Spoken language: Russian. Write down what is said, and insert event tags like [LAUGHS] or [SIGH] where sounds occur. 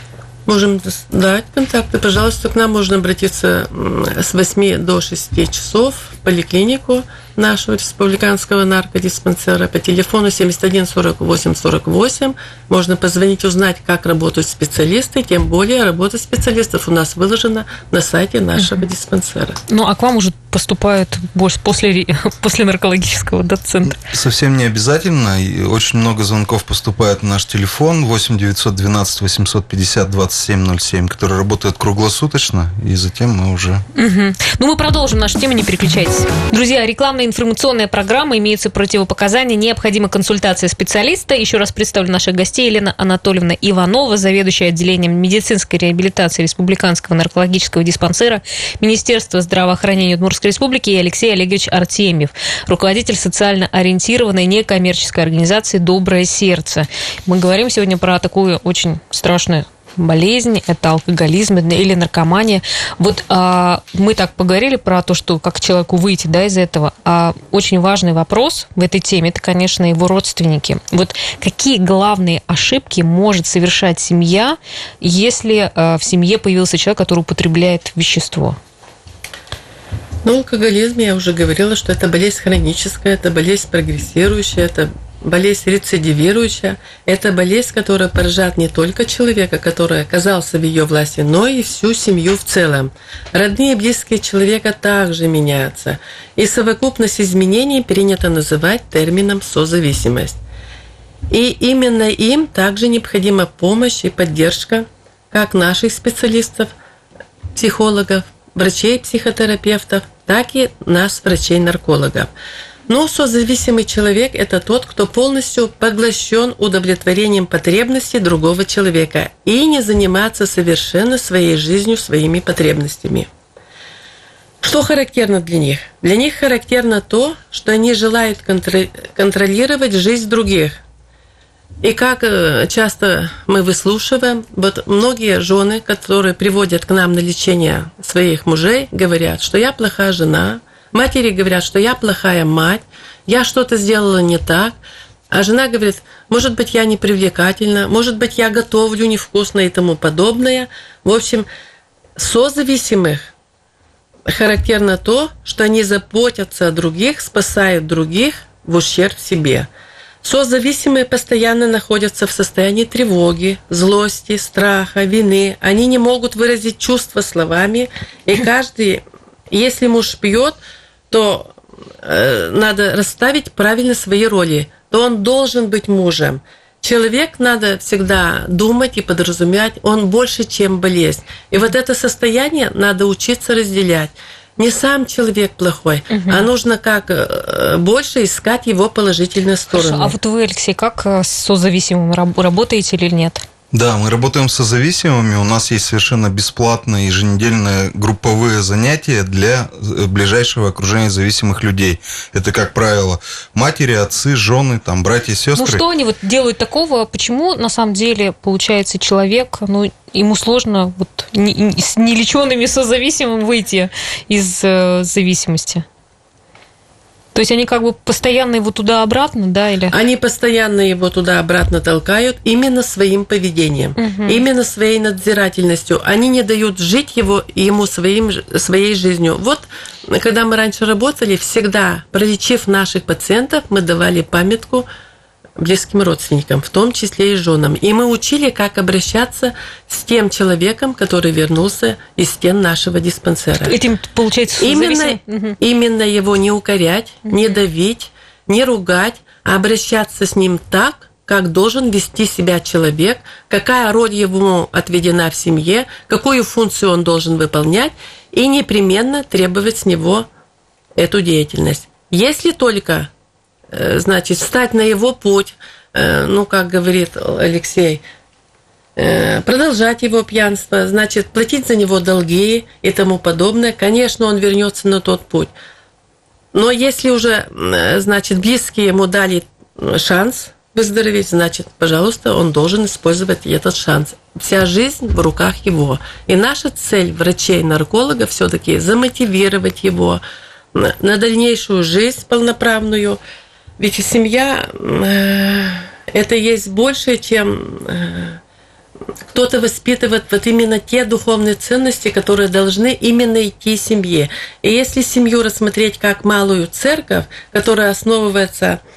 Можем дать контакты. Пожалуйста, к нам можно обратиться с 8 до 6 часов в поликлинику нашего республиканского наркодиспансера по телефону 71 48 48. Можно позвонить, узнать, как работают специалисты, тем более работа специалистов у нас выложена на сайте нашего uh диспансера. Ну, а к вам уже поступают больше после, [LAUGHS] после наркологического да, центра? Совсем не обязательно. Очень много звонков поступает на наш телефон 8 912 850 2707, который работает круглосуточно, и затем мы уже... Угу. Ну, мы продолжим нашу тему, не переключайтесь. Друзья, рекламная информационная программа, имеются противопоказания, необходима консультация специалиста. Еще раз представлю наших гостей. Елена Анатольевна Иванова, заведующая отделением медицинской реабилитации Республиканского наркологического диспансера Министерства здравоохранения Удмуртской Республики и Алексей Олегович Артемьев, руководитель социально ориентированной некоммерческой организации «Доброе сердце». Мы говорим сегодня про такую очень страшную болезнь, это алкоголизм или наркомания. Вот а, мы так поговорили про то, что как человеку выйти да, из этого. А очень важный вопрос в этой теме, это, конечно, его родственники. Вот какие главные ошибки может совершать семья, если а, в семье появился человек, который употребляет вещество? Ну, алкоголизм, я уже говорила, что это болезнь хроническая, это болезнь прогрессирующая, это болезнь рецидивирующая. Это болезнь, которая поражает не только человека, который оказался в ее власти, но и всю семью в целом. Родные и близкие человека также меняются. И совокупность изменений принято называть термином созависимость. И именно им также необходима помощь и поддержка как наших специалистов, психологов, врачей-психотерапевтов, так и нас, врачей-наркологов. Но созависимый человек – это тот, кто полностью поглощен удовлетворением потребностей другого человека и не занимается совершенно своей жизнью, своими потребностями. Что характерно для них? Для них характерно то, что они желают контролировать жизнь других. И как э, часто мы выслушиваем, вот многие жены, которые приводят к нам на лечение своих мужей, говорят, что я плохая жена – Матери говорят, что я плохая мать, я что-то сделала не так. А жена говорит, может быть, я не привлекательна, может быть, я готовлю невкусно и тому подобное. В общем, созависимых характерно то, что они заботятся о других, спасают других в ущерб себе. Созависимые постоянно находятся в состоянии тревоги, злости, страха, вины. Они не могут выразить чувства словами. И каждый, если муж пьет, то э, надо расставить правильно свои роли. То он должен быть мужем. Человек надо всегда думать и подразумевать, он больше, чем болезнь. И вот это состояние надо учиться разделять не сам человек плохой, угу. а нужно как э, больше искать его положительные стороны. Хорошо. А вот вы, Алексей, как э, с созависимым работаете или нет? Да, мы работаем с созависимыми. У нас есть совершенно бесплатные еженедельные групповые занятия для э, ближайшего окружения зависимых людей. Это, как правило, матери, отцы, жены, там, братья, сестры. Ну что они вот делают такого? Почему на самом деле получается человек, ну ему сложно вот с нелеченными созависимым выйти из э, зависимости? То есть они как бы постоянно его туда-обратно, да, или? Они постоянно его туда-обратно толкают именно своим поведением, угу. именно своей надзирательностью. Они не дают жить его ему своим, своей жизнью. Вот когда мы раньше работали, всегда, пролечив наших пациентов, мы давали памятку близким родственникам, в том числе и женам. И мы учили, как обращаться с тем человеком, который вернулся из стен нашего диспансера. Этим, получается, именно, угу. именно его не укорять, угу. не давить, не ругать, а обращаться с ним так, как должен вести себя человек, какая роль ему отведена в семье, какую функцию он должен выполнять, и непременно требовать с него эту деятельность. Если только значит, встать на его путь, э, ну, как говорит Алексей, э, продолжать его пьянство, значит, платить за него долги и тому подобное, конечно, он вернется на тот путь. Но если уже, значит, близкие ему дали шанс выздороветь, значит, пожалуйста, он должен использовать этот шанс. Вся жизнь в руках его. И наша цель врачей-наркологов все-таки замотивировать его на дальнейшую жизнь полноправную – ведь семья э, это есть больше, чем э, кто-то воспитывает вот именно те духовные ценности, которые должны именно идти семье. И если семью рассмотреть как малую церковь, которая основывается